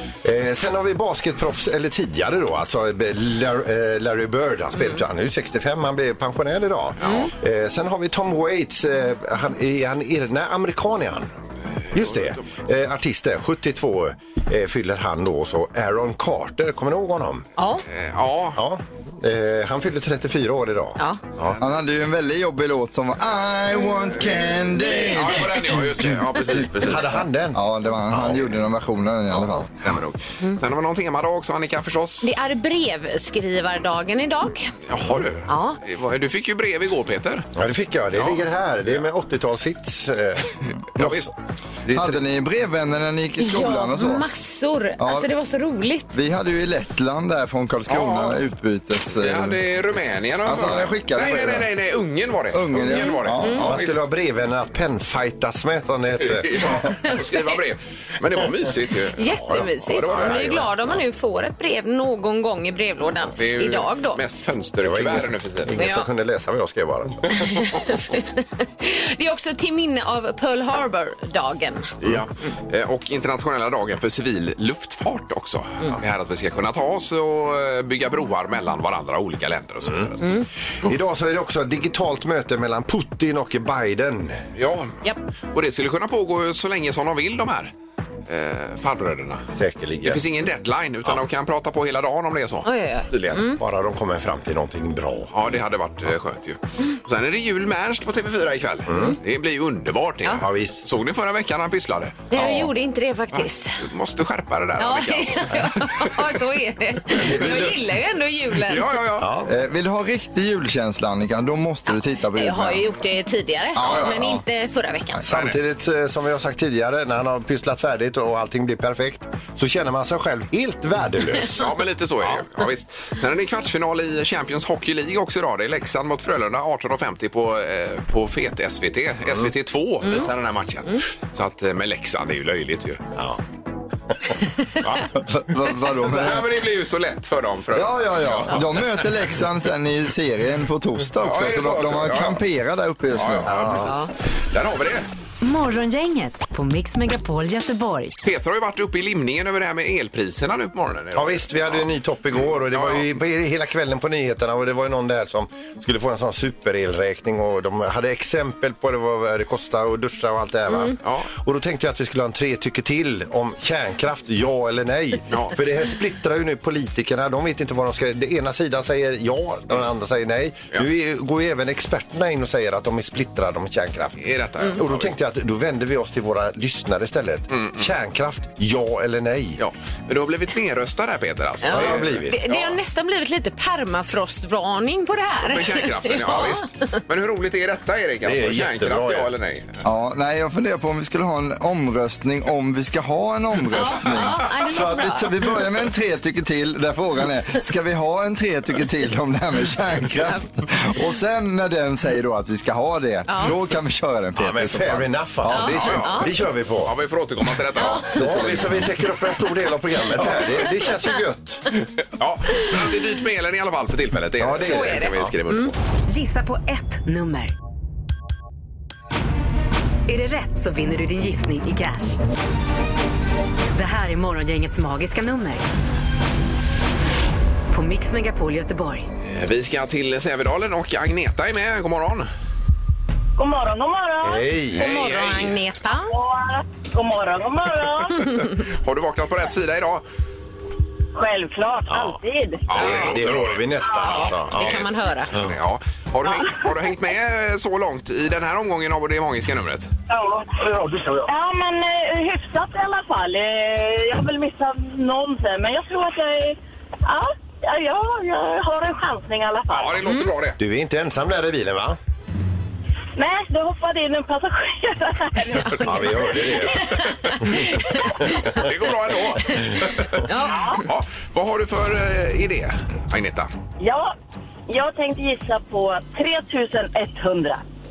Eh, sen har vi basketproffs, eller tidigare då, alltså eh, Larry, eh, Larry Bird. Mm. Han, spelade, han är ju 65, han blev pensionär idag. Eh, sen har vi Tom Waits, eh, han, är han irne amerikan är han? Just det, eh, artisten, 72 eh, fyller han då. Så Aaron Carter, kommer ni ihåg honom? Ja. Eh, Ja. Ja, Eh, han fyllde 34 år idag. Ja. Han hade ju en väldigt jobbig låt som var I want candy. Ja, det var den ja, just det. Ja, precis, precis. Hade han den? Ja, det var, han Han gjorde den versionen i alla fall. Stämmer nog. Mm. Sen har vi någon temadag också, Annika, förstås. Det är brevskrivardagen idag. Jaha, du. Ja. Det var- Du fick ju brev igår, Peter. Ja, det fick jag. Det Ja. ligger här. Det är med 80-talshits. Eh, Ja, visst. Det är Hade tre- ni brevvänner när ni gick i skolan Ja, och så? massor. Alltså det var så roligt. Vi hade ju i Lettland där från Karlskrona Ja. utbytes... Vi eh, hade i Rumänien. har jag Alltså, för mig. jag skickade nej, på nej, er. nej, nej, nej, Ungern var det. Ungern, ja. var det. Ja, Ja, Man visst. skulle ha brevvänner att pennfightas med, som det hette. Ja, och skriva brev. Men det var mysigt ju. Jättemysigt. Ja, det var det. Man är ju glad om man nu får ett brev någon gång i brevlådan Det är ju idag då. mest Det var fönsterkuvert nu ingen, för tiden. ingen som Ja. kunde läsa vad jag skrev bara. det är också till minne av Pearl Harbor-dagen. Mm. Ja. Eh, Och internationella dagen för civil luftfart också. Mm. Det här att vi ska kunna ta oss och eh, bygga broar mellan varandra och olika länder och så vidare. Mm. Idag så är det också ett digitalt möte mellan Putin och Biden. Ja. Japp. och det skulle kunna pågå så länge som de vill de här eh, farbröderna. Det Säkerligen. finns ingen deadline utan de kan prata på hela dagen om det är så. Oj, oj, oj. Tydligen. Bara de kommer fram till någonting bra. Ja, det hade varit eh, skönt ju. Och sen är det jul med Ernst på TV4 ikväll. Det blir ju underbart. Det. Mm. Ja, visst. Såg ni förra veckan han pysslade? Jag gjorde inte det faktiskt. Du måste skärpa det där. Ja, Annika, alltså. ja, så är det. Jag gillar ju ändå julen. ja, ja, ja. Eh, Vill du ha riktig julkänsla Annika, då måste du titta på Jag har ju julkalendern. gjort det tidigare, Ja, ja, men ja. inte förra veckan. Samtidigt eh, som vi har sagt tidigare, när han har pysslat färdigt och allting blir perfekt så känner man sig själv helt värdelös. Ja, men lite så är det ju. ja, visst. Sen är det kvartsfinal i Champions Hockey League också idag. Det är Leksand mot Frölunda 18.50 på, eh, på fet SVT. Mm. SVT 2 Mm. visar den här matchen. Så att, eh, men Leksand är ju löjligt ju. Ja. Va- va- Vadå? Det här Men- men det blir ju så lätt för dem. För Ja, ja, ja. De möter Leksand sen i serien på torsdag också. Ja, det är så så de, de också. Ja, har ja. kamperat där uppe just nu. Där har vi det. Morgongänget på Mix Megapol Göteborg. Peter har ju varit uppe i limningen över det här med elpriserna nu på morgonen. Ja visst, vi hade ju en ny topp igår och det var ju på- hela kvällen på nyheterna och det var ju någon där som skulle få en sån superelräkning och de hade exempel på det, vad det kostar och duscha och allt det här va. Mm. Ja. Och då tänkte jag att vi skulle ha en tre tycker till om kärnkraft, ja eller nej. Ja. För det här splittrar ju nu politikerna, de vet inte vad de ska, den ena sidan säger ja, den andra säger nej. Mm. Ja. Nu är- går ju även experterna in och säger att de är splittrade om kärnkraft. Är detta, ja. Och då tänkte jag att då vänder vi oss till våra lyssnare istället. Kärnkraft, ja eller nej? Mm, Ja, men du har blivit nedröstad här Peter alltså. Ja, det har är- jag blivit. Det, det har nästan blivit lite permafrostvarning på det här. Med kärnkraften, ja, visst. Men hur roligt är detta Erik? Alltså, Det är kärnkraft, jättebra, ja ja. eller nej? Ja, nej, jag funderar på om vi skulle ha en omröstning om vi ska ha en omröstning. Ja, ja, det Så låter att vi, bra. vi börjar med en tre tycker till där frågan är, ska vi ha en tre tycker till om det här med kärnkraft? Och sen när den säger då att vi ska ha det, då kan vi köra den Ja, Peter. men i så fall. fair enough. Alltså. det, kör, det kör vi Ja, på. vi får återkomma till detta. då. Ja, vi, så vi täcker upp en stor del av programmet här. Det, det känns ju gött. Ja, men att det är dyrt med elen i alla fall för tillfället. Det är Ja, det är Så det. kan vi skriva under på. Gissa på ett nummer. Är det rätt så vinner du din gissning i cash. Det här är Morgongängets magiska nummer. På Mix Megapol Göteborg. Eh, Vi ska till Sävedalen och Agneta är med. God morgon! God morgon, god morgon. Hej! God morgon, Hej, hej. Agneta. God morgon, god morgon. Har du vaknat på rätt sida idag? Självklart, alltid. Ja, Det rör vi nästan alltså. Det kan man höra. Ja. Har, du hängt, har du hängt med eh, så långt i den här omgången av det magiska numret? Ja, ja men eh, hyfsat i alla fall. Eh, Jag har väl missat någon sen, men jag tror att jag är... Ja, ja, ja, jag har en chansning i alla Ja, fall. det låter bra det. Du är inte ensam där i bilen va? Nej, det hoppade in en passagerare här. Ja, vi hörde det. Det går bra ändå. Ja. Ja, vad har du för eh, idé, Agneta? Ja, jag tänkte gissa på 3100.